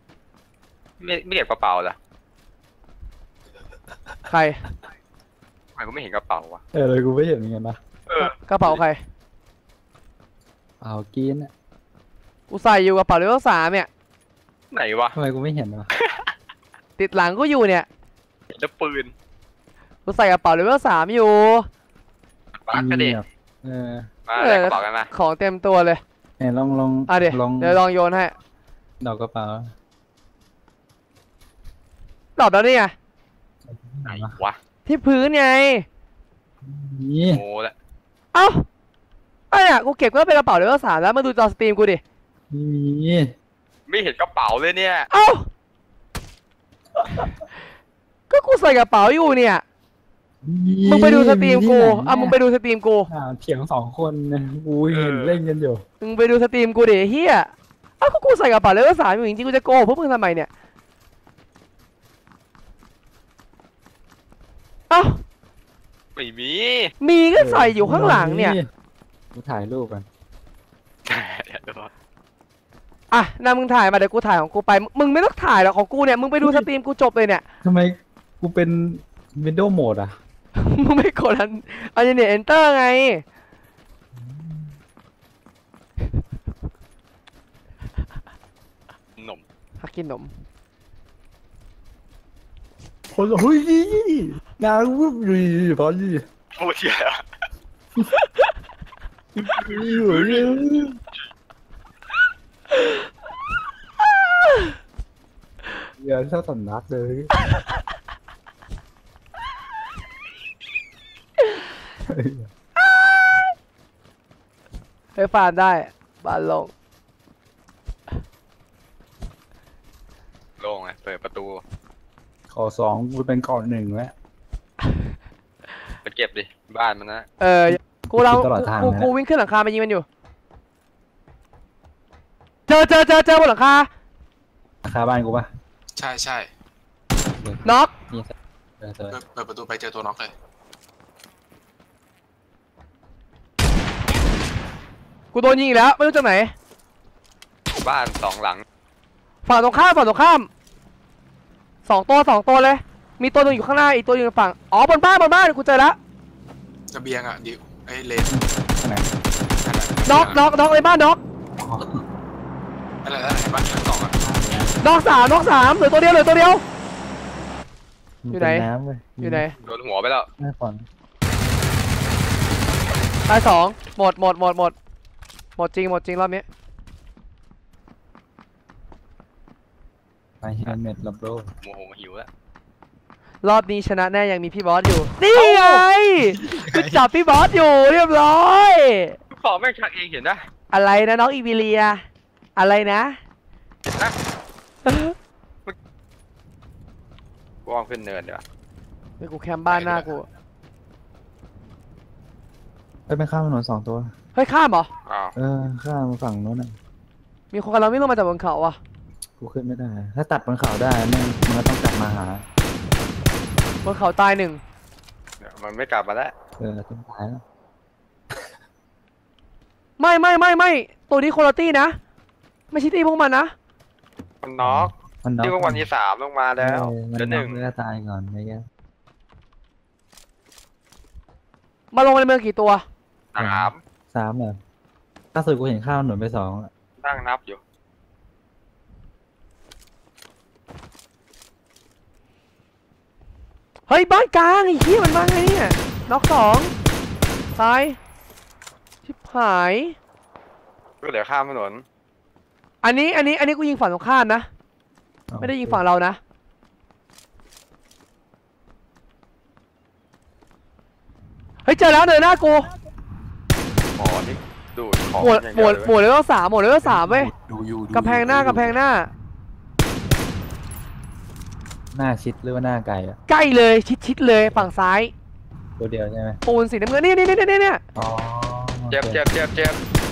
ไม่ไม่เก็บกระเป๋าเหรอใครทำไมกูไม่เห็นกระเป๋าวะเออเลยกูไม่เห็นเหมือนกันนะเออกระเป๋าใครเอากินอะกูใส่อยู่กระเป๋าเลเวลสามเนี่ย ไหนวะทำไมกูไม่เห็นวะติดหลังกูอยู่เนี่ยเห็นแต่ปืนกูใส่กระเป๋าเลเวลสามอยู่ปักก็ดิเงียบเออมาเอแลอกกระเป๋ากันมาของเต็มตัวเลยเนี่ยลองลองอะเดี๋ยวลองเดี๋ยวลองโยนให้ดอกกระเป๋าตอบแล้วนี่ไงไหนวะที่พื้นไงนี่โง่ละเอ้าไอ้เนี่ยกูเก็บก็เป็นกระเป๋าเลเวลสามแล้วมาดูจอสตรีมกูดินี่ ไม่เห็นกระเป๋าเลยเนี่ย เอ้า ก็กูใส่กระเป๋าอยู่เนี่ย มึงไปดูสตรีมกูอะมึงไปดูสตรีมกูอ่าเถียงสองคนนะกูเห็นเล่นกันอยู่ มึงไปดูสตรีมกูดิเฮียเอ้าก็กูใส่กระเป๋าเลเวลสามอยู่จริงๆกูจะโกหกพวกมึงทำไมเนี่ย เอ้า ไม่มี มีก็ใส่อยู่ข้างหลังเนี่ย กูถ่ายรูปกัน อะนามึงถ่ายมาเดี๋ยวกูถ่ายของกูไป มึงไม่ต้องถ่ายหรอกของกูเนี่ย มึงไปดูสตรีมกูจบเลยเนี่ย ทำไมกูเป็นวินโดว์โหมดอะ มึงไม่กดอันอันนี้เนี่ย enter ไง หนุ่มหักกินนม คนเฮ้ยงานวุบดีพอดีพูดเยอะ เดี๋ยวชอบสำนักเลยเฮ้ยฟาร์มได้บานลงโล่งไงเปิดประตูขอสองกูเป็นก่อนหนึ่งแล้วไปเก็บดิ บ้านมันนะ เออ กูเรา กูกูวิ่งขึ้นหลังคาไปยิงมันอยู่ จอเจอเจอเจอบนหลังคาราคาบ้านกูปะใช่ใช่น็อกนี่เออเออเปิดเปิดประตูไปเจอตัวน้องเลยกูโดนยิงอีกแล้วไม่รู้จากไหน บ้านสองหลัง ฝั่งตรงข้ามฝั่งตรงข้ามสองตัวสองตัวเลย มีตัวหนึงอยู่ข้างหน้าอีกตัวหนึงอยู่ฝั่งอ๋อบนบ้านบนบ้านกูเจอแล้วกระเบียงอะดิวไอ้เลนข้างไหนนั่นแหละน็อกน็อกน็อกในบ้านน็อก อ๋อนั่นแหละนั่นแหละเห็นปะชั้นสองอะน็อกสามน็อกสามเหลือตัวเดียวเหลือตัวเดียว อยู่ไหนเป็น้ำเว้ยอยู่ไหนโดนหัวไปแล้วหน้าก่อนตายสองหมดหมดหมดหมดหมดจริงหมดจริงรอบนี้ไปเฮลเมตลับโลโมโหหิวแล้วรอบนี้ชนะแน่ยังมีพี่บอสอยู่ นี่ไงกูจับพี่บอสอยู่เรียบร้อย ขอแม่งชักเองเห็นนะอะไรนะน้องอีวิเลีย อะไรนะว่างขึ้นเนินเดี๋ยวาเดี๋ยวกูแคมป์บ้านหน้ากูไปไปข้ามถนนสองตัว เฮ้ยข้ามเหรอ อ้าวเออ ข้ามฝั่งโน้นน่ะ มีคนกำลังวิ่งลงมาจากบนเขาอะกูขึ้นไม่ได้ ถ้าตัดบนเขาได้แม่งมันก็ต้องกลับมาหา บนเขาตายหนึ่งเดี๋ยวมันไม่กลับมาแล้วเออต้องตายแล้วไม่ไม่ไม่ไม่ตัวนี้คนละตี้นะ ไม่ใช่ตี้พวกมันนะมันน็อกมันน็อกที่ว่าวันที่สามลงมาแล้วเออมันเดือนหน็อนึ่กงแล้วก็ตายก่อนไอ้เงี้ยมาลงในเมืองกี่ตัว สามสามเหรอล่าสุดกูเห็นข้าวถนนไปสองอะนั่งนับอยู่ เฮ้ยบ้านกลางไอ้เหี้ยมันมาไงเนี่ยน็อกสองตายชิบหายก็เหลือข้ามถนน อันนี้อันนี้อันนี้กูยิงฝั่งตรงข้ามนะ ไม่ได้ยิงฝั่งเรานะ เฮ้ยเจอแล้วเดินหน้ากูหมอนี่ดูดของหมวดอย่างหมเดียววดหมวดเลเวลสามหมวดเลเวลสามเว้ยดูอยู่ดูกำแพงหน้ากำแพงหน้า หน้าชิดหรือว่าหน้าไก่อะใกล้เลยชิดชิดๆเลยฝั่งซ้ายโอเคตัวเดียวใช่ไหมปูนสีน้ำเงินนี่นี่นี่นี่เนี่ยอ๋อเจ็บเจ็บเจ็บเจ็บ